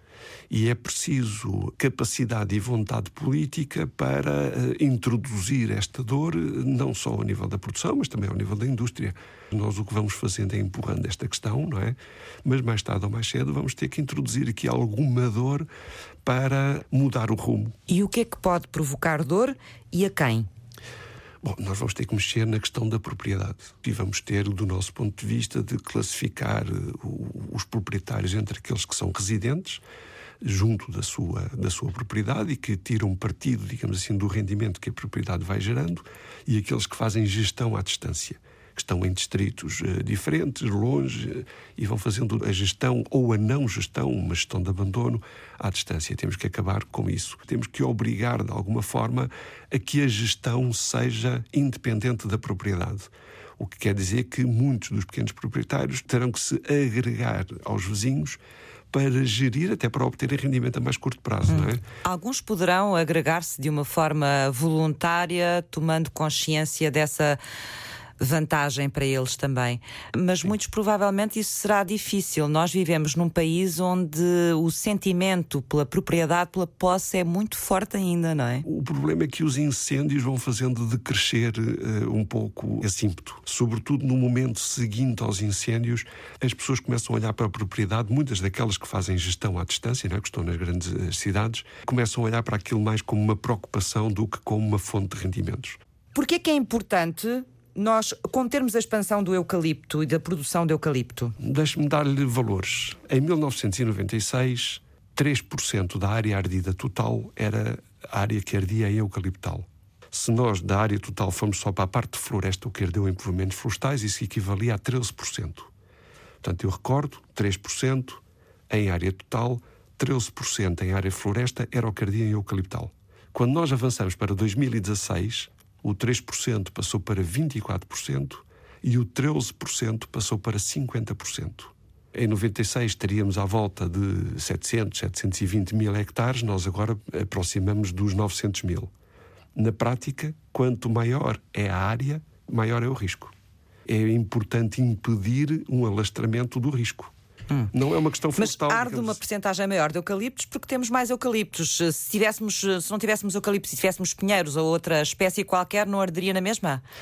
E é preciso capacidade e vontade política para uh, introduzir esta dor, não só ao nível da produção, mas também ao nível da indústria. Nós o que vamos fazendo é empurrando esta questão, não é? Mas mais tarde ou mais cedo vamos ter que introduzir aqui alguma dor para mudar o rumo. E o que é que pode provocar dor e a quem? Bom, nós vamos ter que mexer na questão da propriedade. E vamos ter, do nosso ponto de vista, de classificar eh, os proprietários entre aqueles que são residentes junto da sua, da sua propriedade e que tiram partido, digamos assim, do rendimento que a propriedade vai gerando e aqueles que fazem gestão à distância que estão em distritos uh, diferentes, longe, uh, e vão fazendo a gestão ou a não gestão, uma gestão de abandono à distância. Temos que acabar com isso. Temos que obrigar, de alguma forma, a que a gestão seja independente da propriedade. O que quer dizer que muitos dos pequenos proprietários terão que se agregar aos vizinhos para gerir, até para obter rendimento a mais curto prazo. Hum. Não é? Alguns poderão agregar-se de uma forma voluntária, tomando consciência dessa vantagem para eles também. Mas Sim. muitos provavelmente isso será difícil. Nós vivemos num país onde o sentimento pela propriedade, pela posse é muito forte ainda, não é? O problema é que os incêndios vão fazendo decrescer uh, um pouco esse ímpeto. Sobretudo no momento seguinte aos incêndios, as pessoas começam a olhar para a propriedade, muitas daquelas que fazem gestão à distância, não é? que estão nas grandes uh, cidades, começam a olhar para aquilo mais como uma preocupação do que como uma fonte de rendimentos. Porquê que é importante nós contermos a expansão do eucalipto e da produção de eucalipto? Deixe-me dar-lhe valores. Em 1996, 3% da área ardida total era a área que ardia em eucaliptal. Se nós, da área total, fomos só para a parte de floresta, o que ardeu em movimentos florestais, isso equivalia a 13%. Portanto, eu recordo, 3% em área total, 13% em área floresta era o que ardia em eucaliptal. Quando nós avançamos para 2016, o 3% passou para 24% e o 13% passou para 50%. Em 96 teríamos à volta de 700, 720 mil hectares, nós agora aproximamos dos 900 mil. Na prática, quanto maior é a área, maior é o risco. É importante impedir um alastramento do risco. Hum. Não é uma questão florestal. Mas arde uma percentagem maior de eucaliptos porque temos mais eucaliptos. Se, tivéssemos, se não tivéssemos eucaliptos e tivéssemos pinheiros ou outra espécie qualquer, não arderia na mesma?